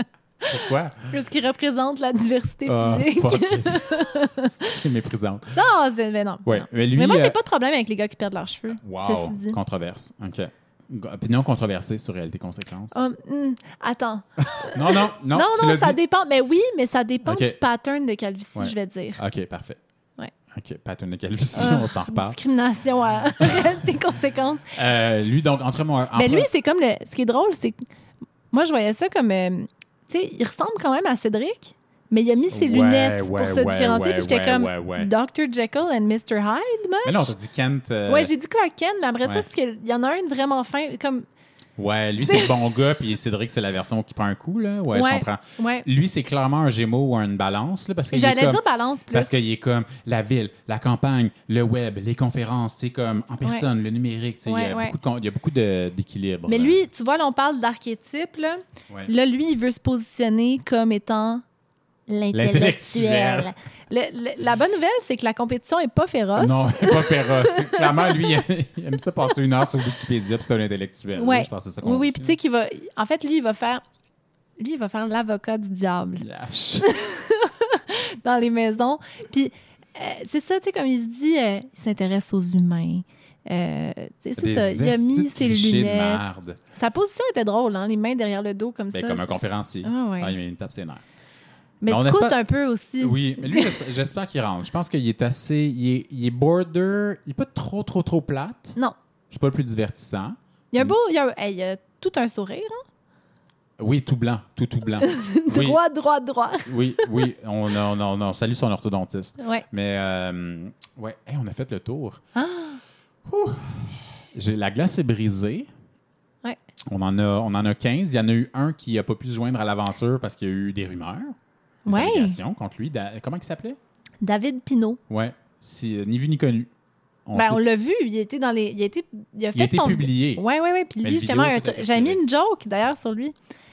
Pourquoi? Ce qui représente la diversité Ah, physique. fuck. C'est méprisante. non, c'est- mais non. Ouais, non. mais lui. mais moi, j'ai euh, pas de problème avec les gars qui perdent leurs cheveux. Wow, Ceci dit. controverse. OK. Opinion controversée sur réalité conséquence. Hum, hum, attends. Non, non, non. Non, non, tu l'as ça dit. dépend. Mais oui, mais ça dépend Ok. du pattern de calvitie, Ouais. je vais dire. OK, parfait. Ouais. OK, pattern de calvitie, Ah, on s'en reparle. Discrimination à des conséquences. Euh, lui, donc, entre moi. entre- Mais Ben, lui, c'est comme le. Ce qui est drôle, c'est que moi, je voyais ça comme. euh, tu sais, il ressemble quand même à Cédric, mais il a mis ses Ouais, lunettes ouais, pour se ouais, différencier. ouais, puis j'étais ouais, comme ouais, ouais. Dr. Jekyll and Mr. Hyde, man. Mais non, t'as dit Kent. euh, ouais, j'ai dit Clark Kent, mais ouais. après ça, c'est parce qu'il y en a un vraiment fin. Comme, ouais, lui, c'est le bon gars, puis Cédric, c'est la version qui prend un coup, là. Ouais, je Ouais. comprends. ouais. Lui, c'est clairement un gémeau ou une balance, là, parce que. J'allais dire balance plus. Parce qu'il est comme la ville, la campagne, le web, les conférences, c'est comme en personne, le numérique, tu sais, il, y a Ouais, ouais. beaucoup de con- il y a beaucoup de- d'équilibre. mais là. lui, tu vois, là, on parle d'archétype. Là. Ouais. là, lui, il veut se positionner comme étant L'intellectuel. l'intellectuel. Le- le- la bonne nouvelle, c'est que la compétition est pas féroce. Non, pas féroce. Clairement, lui, il aime, il aime ça passer une heure sur Wikipédia, puis c'est un intellectuel. là. Ouais. Je pense que c'est ça qu'on Oui, oui, dit, puis tu sais qu'il va. En fait, lui, il va faire. Lui, il va faire l'avocat du diable là. Lâche. dans les maisons. Puis euh, c'est ça, tu sais, comme il se dit, euh, il s'intéresse aux humains. Euh, tu sais, c'est Des ça. Il a mis estis de ses clichés de lunettes. marde. Sa position était drôle, hein, les mains derrière le dos comme Ben, ça. comme un c'est- conférencier. Ah, ouais. Ah, il met une tape ses nerfs. Mais Mais on scout espère- un peu aussi. Oui, mais lui, j'espère- j'espère qu'il rentre. Je pense qu'il est assez. Il est, il est border. Il n'est pas trop, trop, trop plate. Non. Je suis pas le plus divertissant. Il y a un beau. Il y a, un- hey, il y a tout un sourire. hein. Oui, tout blanc. Tout, tout blanc. Oui. Droit, droit, droit. Oui, oui, on, on, on, on salue son orthodontiste. Ouais. Mais, euh, ouais, hey, on a fait le tour. Ah! Ouh. J'ai- La glace est brisée. Ouais. On en, a, on en a 15. Il y en a eu un qui n'a pas pu se joindre à l'aventure parce qu'il y a eu des rumeurs, des Ouais. allégations contre lui. Da- comment il s'appelait? David Pinault. Ouais, si, euh, ni vu ni connu. On Ben, sait- on l'a vu, il était dans les. Il, était, il a fait il a été son. publié. Oui, oui, oui. Puis Mais lui, le justement, vidéo un était tru- j'avais mis retiré. une joke d'ailleurs sur lui.